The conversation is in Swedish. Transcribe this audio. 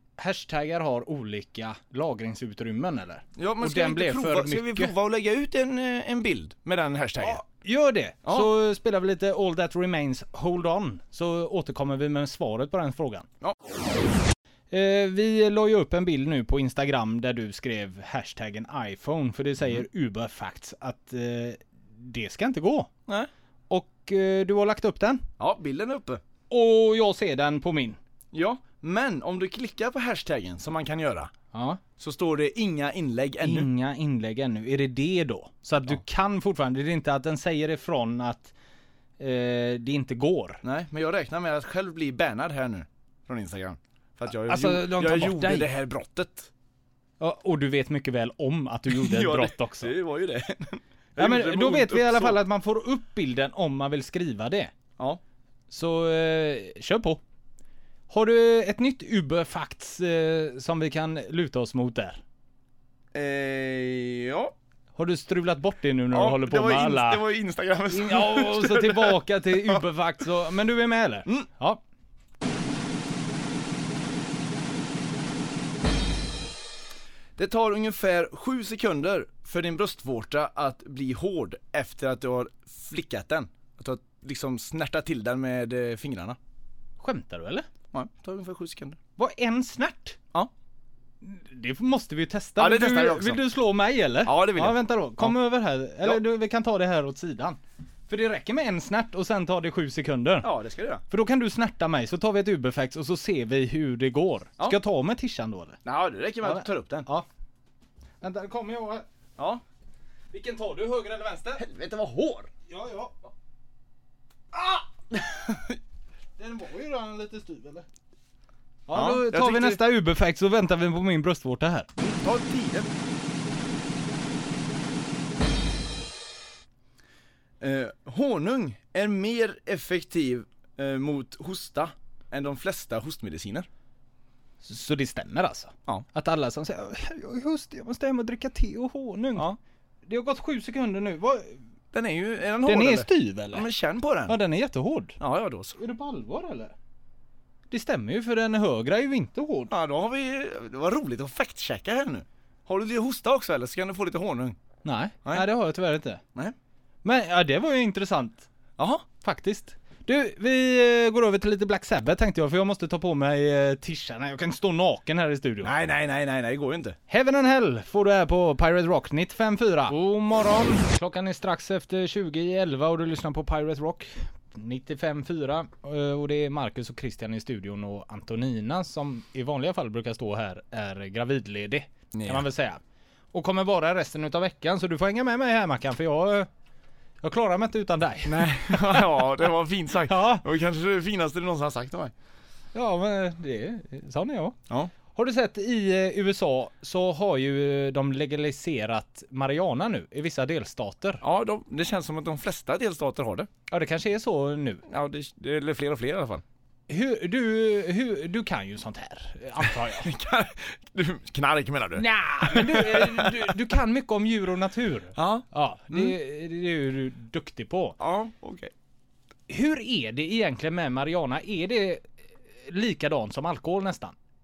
hashtaggar har olika lagringsutrymmen eller? Ja men Och ska, den vi inte blev för prova, ska vi mycket. prova att lägga ut en, eh, en bild med den hashtaggen? Ja, gör det! Ja. Så spelar vi lite All That Remains Hold On, så återkommer vi med svaret på den frågan. Ja. Eh, vi la ju upp en bild nu på Instagram där du skrev hashtaggen iPhone, för det säger Uber Facts att eh, det ska inte gå. Nej. Och eh, du har lagt upp den, Ja, bilden är uppe. och jag ser den på min. Ja, men om du klickar på hashtaggen som man kan göra Ja. så står det inga inlägg ännu. Inga inlägg ännu, är det det då? Så att du kan fortfarande, det är inte att den säger ifrån att eh, det inte går. Nej, men jag räknar med att själv bli bannad här nu från Instagram. För att jag, Alltså, gjorde- de tar jag bort gjorde dig. det här brottet. Ja, och du vet mycket väl om att du gjorde ett Ja, det- brott också. Det var ju det. Jag Ja, gjorde det men med då ont vet vi i alla uppsåt. fall att man får upp bilden om man vill skriva det. Ja. Så eh, kör på. Har du ett nytt Uber-facts eh, som vi kan luta oss mot där? Eh, ja. Har du strulat bort det nu när du ja håller det, på var med inst- alla... det var ju Instagram som Ja, och så tillbaka till Uber-facts och... Men du är med eller? Mm. Ja. Det tar ungefär 7 sekunder för din bröstvårta att bli hård efter att du har flickat den. Att du har liksom snärtat till den med eh, fingrarna. Skämtar du eller? Ja, det tar ungefär 7 sekunder. Var en snärt? Ja. Det måste vi ju testa. Ja, det Vill du, testar vi också. Vill du slå mig eller? Ja, det vill ja, jag. Vänta då, kom över här. Eller Ja. du, vi kan ta det här åt sidan. För det räcker med en snärt och sen tar det sju sekunder. Ja, det ska du göra. För då kan du snärta mig, så tar vi ett Uberfax och så ser vi hur det går. Ska Ja. jag ta med tishan då eller? Ja, det räcker med att du tar upp den. Ja. Vänta, då kommer jag. Ja. Vilken tar du, höger eller vänster? Helvete vad hår! Ja, ja. Ah! Den var ju redan lite styv eller? Ja, Ja, då jag tar vi tyckte- nästa Uberfax och väntar vi på min bröstvårta här. Ta tiden. Eh, honung är mer effektiv eh, mot hosta än de flesta hostmediciner. Så det stämmer alltså? Ja. Att alla som säger jag är hostig, jag måste hem och dricka te och honung. Ja. Det har gått sju sekunder nu. Vad- Den är ju, är den hård Den är eller? styv eller? Ja men känn på den. Ja den är jättehård. Ja, ja då så. Är det på allvar eller? Det stämmer ju för den högra är ju inte hård. Ja, då har vi... Det var roligt att fact-checka här nu. Har du lite hosta också eller så kan du få lite honung? Nej, nej. Nej. det har jag tyvärr inte. Nej. Men ja, det var ju intressant. Jaha. Faktiskt. Du, vi eh, går över till lite Black Sabbath tänkte jag för jag måste ta på mig eh, tishan. Jag kan inte stå naken här i studion. Nej, nej, nej, nej, nej, det går ju inte. Heaven and Hell får du här på Pirate Rock 95.4. God morgon! Klockan är strax efter 20 i 11 och du lyssnar på Pirate Rock 95.4. Eh, Och det är Marcus och Christian i studion och Antonina som i vanliga fall brukar stå här är gravidledig. Ja. Kan man väl säga. Och kommer vara resten utav veckan så du får hänga med mig här Mackan för jag, eh, jag klarar mig inte utan dig. Nej. ja, det var fint sagt. Ja, Det var kanske det finaste du någonsin har sagt till mig. ja men eh, det, sån är jag. Ja. Har du sett i eh, USA så har ju eh, de legaliserat marijuana nu i vissa delstater. Ja, de, det känns som att de flesta delstater har det. Ja det kanske är så nu. Ja, det, det- eller fler och fler i alla fall. Hur, du, hur, du kan ju sånt här, antar jag. Du, knark menar du? Nej, men du, du, du kan mycket om djur och natur. Ja. Mm. Ja, det, det är ju du duktig på. Ja, okej. Hur är det egentligen med Mariana? Är det likadant som alkohol nästan?